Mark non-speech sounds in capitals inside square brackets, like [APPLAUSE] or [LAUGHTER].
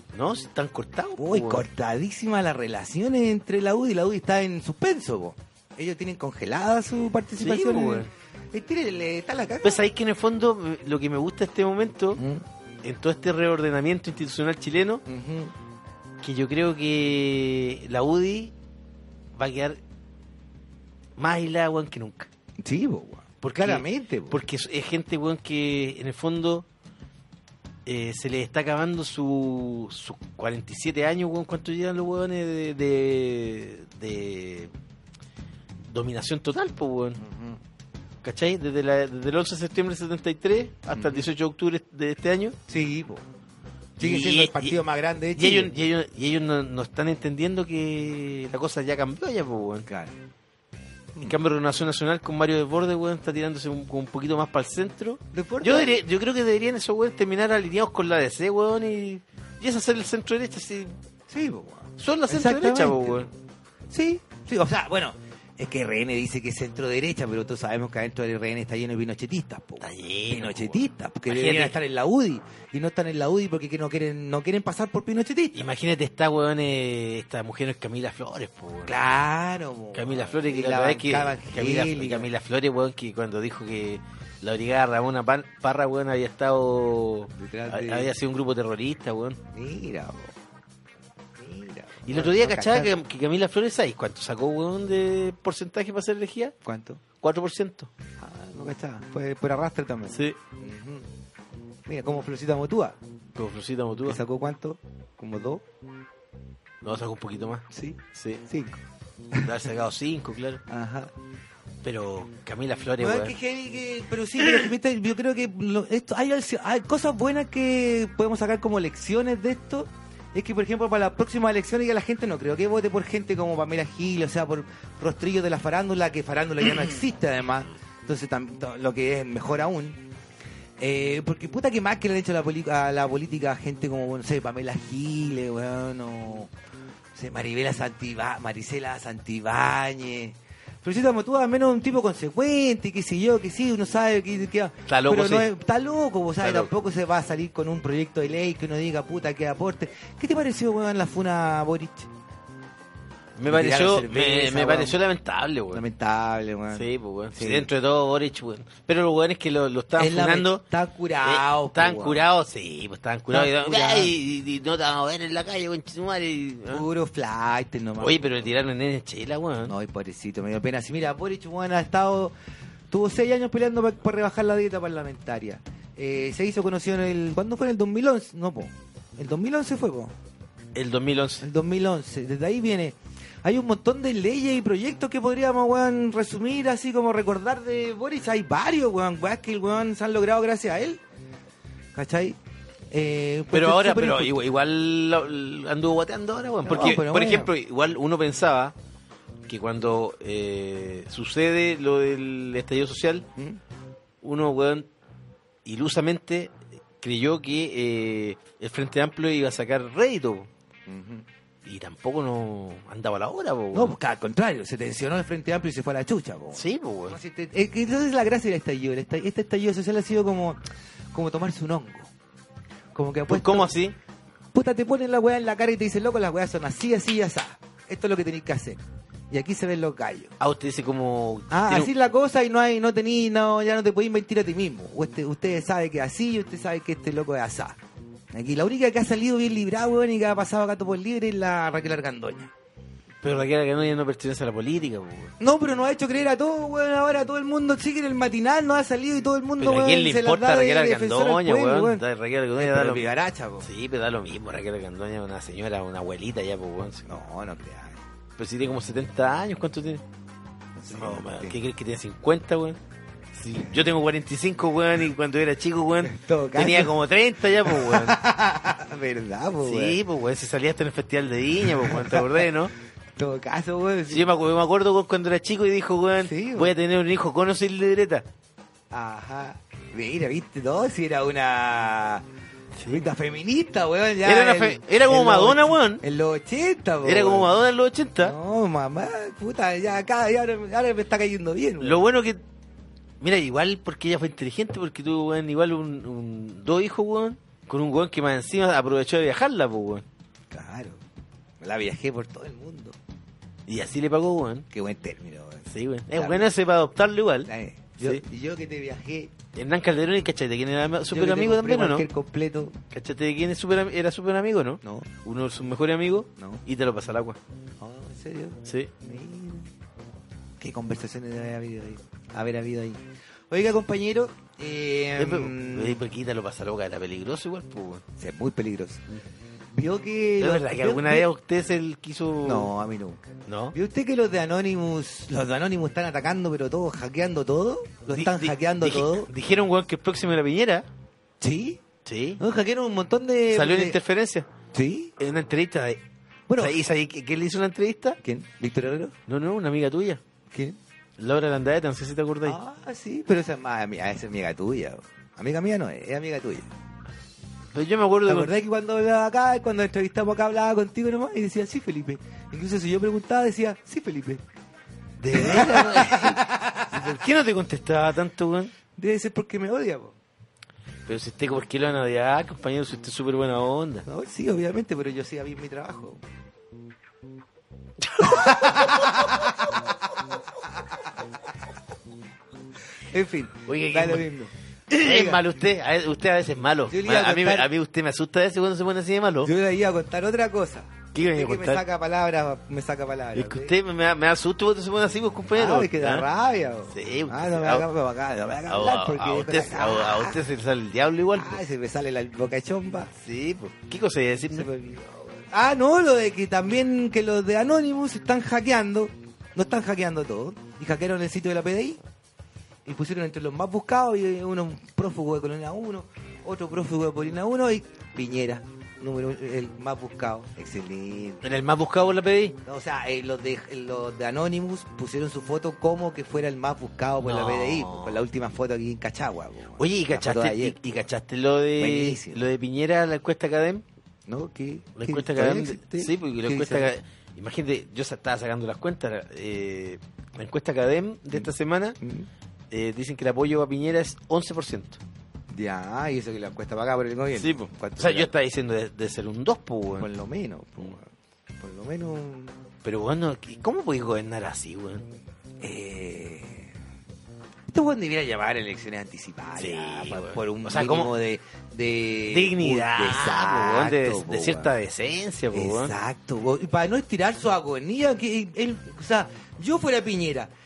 No, si están cortados. po, Uy, weón. cortadísima las relaciones entre la UDI y la UDI está en suspenso, po. Ellos tienen congelada su participación. Sí, po, en- weón. Eh, tírele, está la caca. Pues ahí que en el fondo eh, lo que me gusta de este momento, Mm, en todo este reordenamiento institucional chileno, ujú. que yo creo que la UDI va a quedar más aislada, weón, que nunca. Sí, po, weón. Porque- Claramente, po. Porque es es gente, weón, que en el fondo eh, se les está acabando su- sus 47 años, weón. ¿Cuánto llevan los weones de, de, de dominación total, pues, weón? Ujú. ¿Cachai? Desde, la- desde el 11 de septiembre del 73 hasta Ujú. el 18 de octubre de este año. Sí, po. Sigue Y- siendo el y- partido más grande de Y Chile. ellos, y ellos, y ellos no, no están entendiendo que la cosa ya cambió ya, pues, weón. Claro. En cambio, Renovación Nacional con Mario Desbordes, weón, está tirándose un, un poquito más para el centro. Deporte- Yo, diré- yo creo que deberían esos weón terminar alineados con la DC, weón, y, y es hacer el centro derecha. Si Sí, po, weón. son la centro derecha, po, Exactamente. weón. Sí, sí, o sea, bueno, es que RN dice que es centro derecha, pero todos sabemos que adentro del RN está lleno de pinochetistas, po. Está lleno, Pinochetistas, porque Imagínate. deberían estar en la UDI y no están en la UDI porque que no quieren no quieren pasar por pinochetistas. Imagínate esta, weón, eh, esta mujer es Camila Flores, po, weón. Claro, po. Camila Flores, que Y la, verdad es que bancada Camila, evangélica. Camila Flores, weón, que cuando dijo que la brigada Ramona Pan- Parra, weón, había estado. Detrás de- Había sido un grupo terrorista, weón. Mira, po. Mira. po. Y el otro día, No, ¿cachaba cachai. que, que Camila Flores, ¿sabes cuánto sacó, weón, de porcentaje para ser elegida? ¿Cuánto? 4%. Ah, no cachaba. Fue por arrastre también. Sí. Ujú. Mira, como Florcita Motúa. Como Florcita Motúa. ¿Le sacó cuánto? ¿Como dos? No, sacó un poquito más. Sí. Sí. Cinco. Debe haber sacado 5, claro. Ajá. Pero Camila Flores, Weón, que weón. heavy, que- pero sí, pero que viste, yo creo que lo- esto, hay, alci- hay cosas buenas que podemos sacar como lecciones de esto. Es que, por ejemplo, para las próximas elecciones ya la gente no creo que vote por gente como Pamela Gil, o sea, por rostrillos de la farándula, que farándula ya no existe además. Entonces, tam- to- lo que es mejor aún. Eh, porque puta que más que le han hecho a la, poli- a la política a gente como, no sé, Pamela Giles, weón, o no sé, Maribela Santiba Marisela Santibáñez. Florcita Motúa, al menos un tipo consecuente, qué sé yo, que sí, uno sabe que... que- Está loco, pero no sí. es- está loco, o sea, Está loco. tampoco se va a salir con un proyecto de ley que uno diga, puta, qué aporte. ¿Qué te pareció, weón, la funa Boric? Me le pareció, tiraron me, cerveza, me weón. pareció lamentable, weón. Lamentable, weón. Sí, pues, weón. Sí. Sí, dentro de todo, Boric, weón. Pero los weones que lo, lo estaban Es funando. lame- está curado, eh, estaban po, weón. curados, sí, pues estaban curados. Está y, curado. "Ay, y- y no te vamos a ver en la calle, weón, chismar. y- ¿ah? Puro flight nomás. Oye, pero le tiraron en el chela, weón. No, y pobrecito, me dio pena. Si mira, Boric, weón, ha estado... Tuvo seis años peleando para rebajar la dieta parlamentaria. Eh, se hizo conocido en el... ¿Cuándo fue? ¿En el 2011? No, po. ¿El 2011 fue, po? El 2011. El 2011. Desde ahí viene. Hay un montón de leyes y proyectos que podríamos, weón, resumir, así como recordar de Boris. Hay varios, weón, weón, que el weón se han logrado gracias a él. ¿Cachai? Eh, pues Pero es ahora, súper pero injusto. igual, igual lo- anduvo guateando ahora, weón. No, Porque, pero por bueno. ejemplo, igual uno pensaba que cuando eh, sucede lo del estallido social, ¿Mm? uno, weón, ilusamente creyó que eh, el Frente Amplio iba a sacar rédito. po. Y tampoco no andaba la hora, po, weón. No, pues, al contrario, se tensionó el Frente Amplio y se fue a la chucha, po. Sí, po, weón. Así te- es que Entonces la gracia del estallido. el estallido- Este estallido social ha sido como, como tomarse un hongo. Como que ha Pues, puesto- ¿Cómo así? Puta, te ponen la weá en la cara y te dicen, loco, las weas son así, así y así. Esto es lo que tenéis que hacer. Y aquí se ven los gallos. Ah, usted dice como... Ah, tiene- así es la cosa y no hay, no tení, no, ya no te podéis mentir a ti mismo. O este- usted sabe que es así y usted sabe que este loco es asá. Aquí la única que ha salido bien librada, weón, y que ha pasado gato por libre es la Raquel Argandoña. Pero Raquel Arcanoya no pertenece a la política, po. No, pero nos ha hecho creer a todo, weón. Ahora todo el mundo, sí, que en el matinal no ha salido y todo el mundo, Pero ¿a weón, quién le se las importa da a de Raquel defensor al Argandoña, pueblo, weón? Da- Raquel Argandoña da Pero lo mismo. pigaracha, po. Sí, pero da lo mismo. Raquel Argandoña es una señora, una abuelita ya, po, weón. Sí, No. No, no creas. Pero si tiene como 70 años, ¿cuánto tiene? No sé, No, man, sí. ¿Qué crees que tiene 50, weón? Sí, yo tengo 45, weón, y cuando era [LAUGHS] chico, weón, todo caso. tenía como 30 ya, [LAUGHS] pues, [LAUGHS] weón. ¿Verdad, po, Sí, weón? pues, weón, si salía hasta en el Festival de Viña, pues, weón, te acordás, ¿no? En todo caso, weón. Sí, yo me, acu- me acuerdo weón, cuando era chico y dijo, weón, Sí, weón. voy a tener un hijo con o sin libreta. Ajá. Mira, viste todo, si era una. Una feminista, weón. ya Era una en- fe- era como en los Madonna, och- weón. En los 80, po, Era como Oh, weón. Madonna en los 80. No, mamá, puta, ya acá, ya ahora, ahora me está cayendo bien, weón. Lo bueno que. Mira, igual porque ella fue inteligente, porque tuvo, weón, igual un, un- dos hijos, weón, con un weón que más encima aprovechó de viajarla, pues, weón. Claro. La viajé por todo el mundo. Y así le pagó, weón. Qué buen término, weón. Sí, weón. Es Claro. bueno ese para adoptarlo igual. Eh, Yo, Sí. y yo que te viajé. Hernán Calderón, ¿y ¿cachai? ¿De quién era yo que súper te amigo compré también o no? cualquier completo. ¿Cachate de quién es super, am- era súper amigo, no? No. Uno de sus mejores amigos. No. Y te lo pasa al agua. Oh, ¿En serio? Sí. Mira. ¿Qué conversaciones debe haber habido ahí? Haber habido ahí. Oiga, compañero. eh, Eh, pero- mm, eh, pero quita lo pasa al agua, era peligroso igual, pues, weón. sí, es muy peligroso. Vio que... Es los- verdad que vio- alguna vez vio- a usted se el quiso. No, a mí nunca. ¿No? ¿Vio usted que los de Anonymous, los de Anonymous están atacando, pero todo, hackeando todo? ¿Lo Di- están di- hackeando dije- todo? Dijeron, weón, que el próximo era Piñera. ¿Sí? Sí. No, hackearon un montón de... Salió en de- interferencia. ¿Sí? En una entrevista. De... Bueno. ¿Y sabes qué- quién le hizo una entrevista? ¿Quién? ¿Víctor Herrero? No, no, una amiga tuya. ¿Quién? Laura Landaeta, no sé si te acordáis. Ah, sí, pero esa es, más ami- esa es amiga tuya. bo. Amiga mía no es, es amiga tuya. Pero yo me ¿Te acuerdo de- acordás que cuando hablaba acá, cuando entrevistamos acá, hablaba contigo nomás y decía, sí, Felipe? Incluso si yo preguntaba, decía, sí, Felipe. ¿De veras, weón? ¿Por qué no te contestaba tanto, weón? Debe ser porque me odia, po. Pero si usted, ¿por qué lo van a odiar, compañero? Si usted es súper buena [LAUGHS] onda. No, sí, obviamente, pero yo hacía bien mi trabajo. [LAUGHS] en fin, Oye, da qué lo buen- mismo. Es Oiga. malo usted. a veces- Usted a veces es malo. Yo le iba a A mí, me- contar- a mí usted me asusta a veces cuando se pone así de malo. Yo le iba a contar otra cosa. ¿Qué iba a Es que me contar? saca palabras, me saca palabras. Es que usted me, me, me asusta cuando se pone así, pues, compañero. Ah, es que da ¿Ah? rabia. bo. ah, Sí, usted- no me a- haga no me haga- no me haga A, hablar a- porque a ah, usted, se- a, a usted se le sale el diablo igual. Ah, pues. se me sale la bocachomba. Sí, pues. ¿Qué cosa iba a decir? Se me olvidó, weón. Ah, no, lo de que también que los de Anonymous están hackeando. No están hackeando todo. Y hackearon el sitio de la PDI. Y pusieron entre los más buscados y uno prófugo de Colina 1, otro prófugo de Colina 1 y Piñera, número uno, el más buscado. Excelente. En el más buscado por la pedí. No, O sea, eh, los, de, los de Anonymous pusieron su foto como que fuera el más buscado por la No. PDI, por la última foto aquí en Cachagua. po. Oye, ¿y La foto de cachaste, ayer. y, y cachaste lo de Buenísimo. lo de Piñera, la encuesta Academ? ¿No? ¿Qué? La ¿Qué? encuesta ¿Todavía Academ. existe? Sí, porque la ¿Qué encuesta dice? Academ. Imagínate, yo sa- estaba sacando las cuentas. eh, la encuesta Academ de esta semana Mm. eh, dicen que el apoyo a Piñera es 11%. Ya, y eso que la encuesta para acá por el gobierno. Sí, pues. ¿Cuánto O sea, será? yo estaba diciendo de, de ser un 2, pues, Por weón. lo menos, po, weón. Mm. por lo menos. Pero bueno, ¿qué- ¿cómo podéis gobernar así, weón? Eh... Este weón debiera llamar a elecciones anticipadas Sí, ya, pa- weón. por, un O sea, mínimo como- de, de. Dignidad, Eh, Exacto, po, weón, de, po, de weón. cierta decencia, po, weón. Exacto, weón. Y para no estirar su agonía, que él, o sea, yo fuera Piñera,